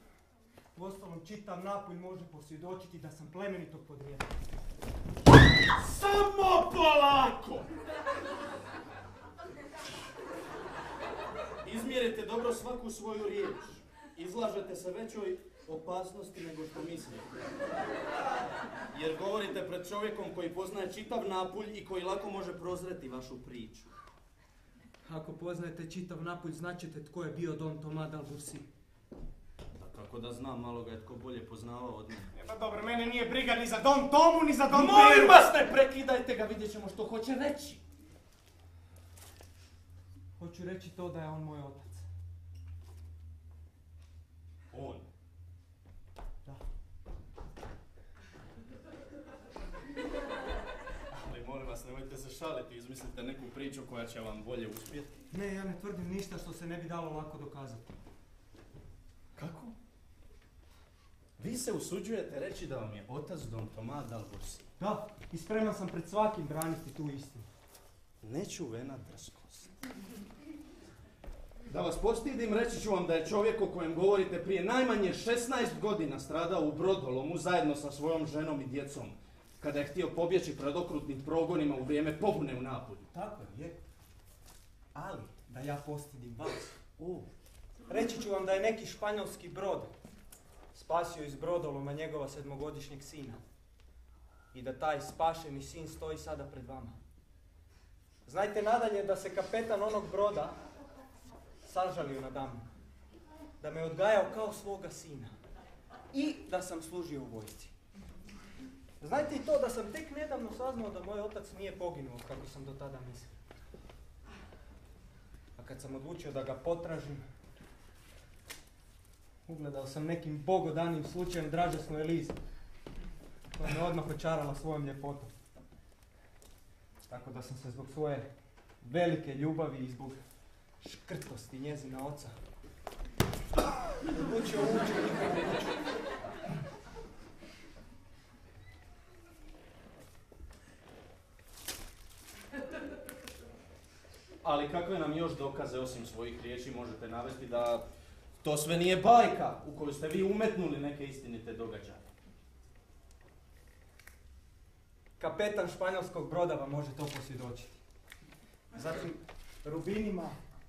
Uostalom, čitav napolj može posvjedočiti da sam plemenitog podrijetla. Samo polako! Izmjerite dobro svaku svoju riječ. Izlažete se većoj opasnosti nego što mislite. Jer govorite pred čovjekom koji poznaje čitav napulj i koji lako može prozreti vašu priču. Ako poznajete čitav napolj, značite tko je bio Don Tomad Albursi. Kako da znam, malo ga je tko bolje poznavao od mene. E pa dobro, mene nije briga ni za Don Tomu, ni za Don Molim Peru. vas, ne prekidajte ga, vidjet ćemo što hoće reći. Hoću reći to da je on moj otac. On. Da. Ali molim vas, nemojte se šaliti, izmislite neku priču koja će vam bolje uspjeti. Ne, ja ne tvrdim ništa što se ne bi dalo lako dokazati. Kako? Vi se usuđujete reći da vam je otac Tomad Albursi. Da, i spreman sam pred svakim braniti tu istinu. Nečuvena drskost. Da vas postidim, reći ću vam da je čovjek o kojem govorite prije najmanje 16 godina stradao u brodolomu zajedno sa svojom ženom i djecom. kada je htio pobjeći pred okrutnim progonima u vrijeme pobune u Napolju. Tako je. Ali, da ja postidim vas. O, Reći ću vam da je neki španjolski brod spasio iz brodoloma njegova sedmogodišnjeg sina. I da taj spašeni sin stoji sada pred vama. Znajte nadalje da se kapetan onog broda sažalio nada mnom. Da me odgajao kao svoga sina. I da sam služio u vojsci. Znajte i to da sam tek nedavno saznao da moj otac nije poginuo kako sam do tada mislio. A kad sam odlučio da ga potražim, ugledao sam nekim bogodanim slučajem dražesnu Elizu, koja me odmah očarala svojom ljepotom. Tako da sam se zbog svoje velike ljubavi i zbog škrtosti njezina oca odlučio ući ali kakve nam još dokaze osim svojih riječi možete navesti da to sve nije bajka u koju ste vi umetnuli neke istinite događaje? Kapetan španjolskog broda vam može to posvjedočiti. Zatim, rubinima